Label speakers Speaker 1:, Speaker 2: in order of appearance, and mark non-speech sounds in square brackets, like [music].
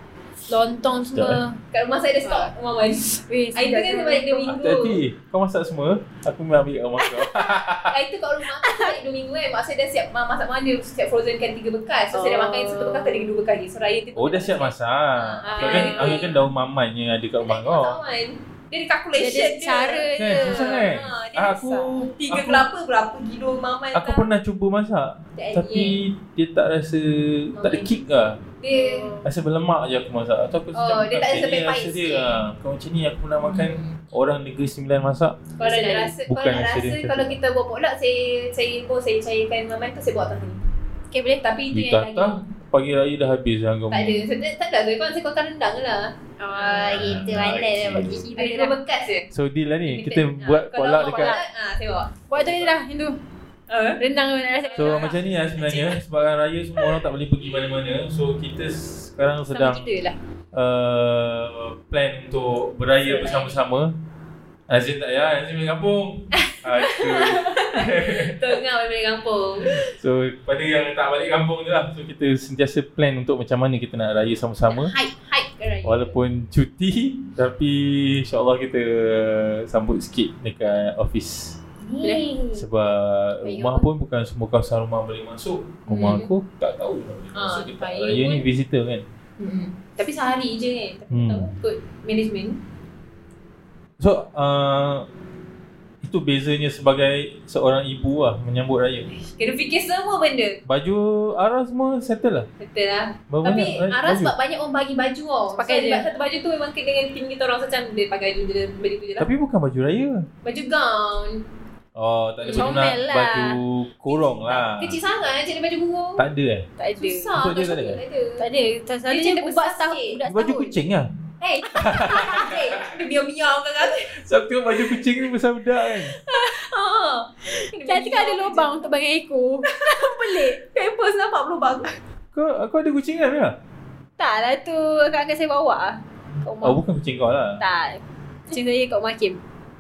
Speaker 1: Lontong
Speaker 2: eh.
Speaker 1: semua.
Speaker 3: Kat rumah saya ada
Speaker 2: Ah.
Speaker 3: stok maman.
Speaker 1: Weh,
Speaker 3: Hari tu kan
Speaker 1: sedap
Speaker 3: sebab
Speaker 1: Ah. tu.
Speaker 3: dua minggu.
Speaker 2: Hati-hati Kau masak semua Aku memang ambil kat rumah
Speaker 3: [laughs]
Speaker 2: kau
Speaker 3: Hari tu kat rumah aku saya dua minggu kan. Mak saya dah siap ma- masak mana siap frozen kan tiga bekas. So saya dah makan satu bekas tak ada dua bekas lagi. So raya tu.
Speaker 2: Oh dah siap masak
Speaker 3: Ah,
Speaker 2: Kau kan
Speaker 1: ah.
Speaker 2: Angin kan daun maman yang ada kat rumah kau
Speaker 3: Masakan. Dia ada
Speaker 1: Dia
Speaker 3: calculation
Speaker 1: ada cara
Speaker 2: Kan
Speaker 1: dia.
Speaker 2: oh. susah kan
Speaker 3: Ha, dia
Speaker 2: Ah, Aku
Speaker 3: Tiga Eh,
Speaker 2: aku,
Speaker 3: berapa berapa kilo lah. maman
Speaker 2: aku
Speaker 3: tak-
Speaker 2: pernah cuba masak
Speaker 3: tak ada ni.
Speaker 2: Tapi dia tak rasa Tak
Speaker 3: Oh,
Speaker 2: ada kick lah
Speaker 3: dia
Speaker 2: Rasa berlemak je aku masak Atau aku
Speaker 3: Oh, dia tak rasa Hmm.
Speaker 2: macam ni
Speaker 3: pepais
Speaker 2: rasa dia
Speaker 3: sikit.
Speaker 2: ah. Kau macam ni aku pernah makan Orang negeri sembilan masak
Speaker 3: kalau nak rasa kalau
Speaker 2: Bukan
Speaker 3: nak
Speaker 2: rasa dia
Speaker 3: rasa
Speaker 2: macam
Speaker 3: kalau
Speaker 2: tu.
Speaker 3: kita buat potluck saya saya pun saya cairkan maman tu saya buat atas ni. Okey boleh tapi itu yang lagi.
Speaker 2: Ditata Pagi raya dah habis lah kau
Speaker 3: Tak ada. Saya tak- tak ada. Saya kan saya kau rendang je lah.
Speaker 1: Oh,
Speaker 2: Ah,
Speaker 1: gitu mana dia buat gigi
Speaker 3: Ada dua bekas je.
Speaker 2: So deal lah ni
Speaker 3: Limited.
Speaker 2: Kita
Speaker 3: Ah,
Speaker 2: buat
Speaker 3: kalau
Speaker 2: kolak
Speaker 3: buat
Speaker 2: dekat
Speaker 3: potluck, Ah, saya buat.
Speaker 1: Buat tu je lah, Hindu. Rendang nak rasa.
Speaker 2: So macam ni lah sebenarnya Sebab kan raya semua orang tak boleh pergi mana-mana So kita sekarang
Speaker 1: Sama
Speaker 2: sedang
Speaker 1: kita lah.
Speaker 2: uh, plan untuk beraya bersama-sama Azim tak payah, Azim di
Speaker 1: [laughs]
Speaker 2: kampung Ah, Aduh.
Speaker 3: Tengah balik kampung.
Speaker 2: So pada yang tak balik kampung tu lah So kita sentiasa plan untuk macam mana kita nak raya sama-sama
Speaker 3: Hike, hike ke raya.
Speaker 2: Walaupun cuti Tapi insyaAllah kita sambut sikit dekat office
Speaker 3: Boleh.
Speaker 2: Sebab
Speaker 1: Baik
Speaker 2: rumah
Speaker 1: apa?
Speaker 2: pun bukan semua kawasan rumah boleh masuk Rumah
Speaker 3: Hmm.
Speaker 2: aku tak tahu nak boleh
Speaker 3: Ah,
Speaker 2: masuk ke tak
Speaker 3: saya
Speaker 2: Raya ni
Speaker 3: pun-
Speaker 2: visitor kan
Speaker 3: Hmm. Tapi sehari je kan. Tapi
Speaker 2: Hmm.
Speaker 3: tak tahu ikut management.
Speaker 2: So uh, itu bezanya sebagai seorang ibu lah menyambut raya.
Speaker 3: Kena fikir semua benda.
Speaker 2: Baju Ara semua settle lah.
Speaker 3: Betul lah.
Speaker 2: Berapa
Speaker 3: Tapi
Speaker 2: banyak ra-
Speaker 3: Aras
Speaker 2: baju?
Speaker 3: sebab banyak orang bagi baju tau.
Speaker 1: Pakai
Speaker 3: so,
Speaker 1: je.
Speaker 3: sebab satu baju tu memang kena dengan team kita orang So, macam dia pakai baju dia baju tu je lah.
Speaker 2: Tapi bukan baju raya.
Speaker 3: Baju gown.
Speaker 2: Oh, tak ada baju
Speaker 1: Comel
Speaker 2: nak
Speaker 1: lah.
Speaker 2: baju kurung lah.
Speaker 3: Kecil sangat cik ada baju burung.
Speaker 2: Tak ada eh.
Speaker 1: Tak ada.
Speaker 3: Susah.
Speaker 2: Untuk dia
Speaker 3: tak
Speaker 2: tak ada?
Speaker 3: Tak ada. [laughs]
Speaker 1: Tak ada. Tak selalu dia
Speaker 3: Dia macam
Speaker 1: budak
Speaker 3: besar
Speaker 1: setahun.
Speaker 3: sikit.
Speaker 1: Budak
Speaker 2: Baju
Speaker 1: setahun.
Speaker 2: kucing lah.
Speaker 3: Hey, hey, Eh, dia miau-miau kan
Speaker 1: [laughs] Ah.
Speaker 3: kan.
Speaker 2: Sebab tu baju kucing ni besar bedak kan.
Speaker 3: Ha.
Speaker 1: Saya cakap ada lubang untuk bagian ekor. Pelik.
Speaker 3: Pampers nampak lubang.
Speaker 2: Kau, aku ada kucing kan Mira?
Speaker 1: Tak lah tu kakak saya bawa. Kau
Speaker 2: Oh,
Speaker 1: rumah.
Speaker 2: bukan kucing kau lah.
Speaker 1: Tak. Kucing saya kat rumah Hakim.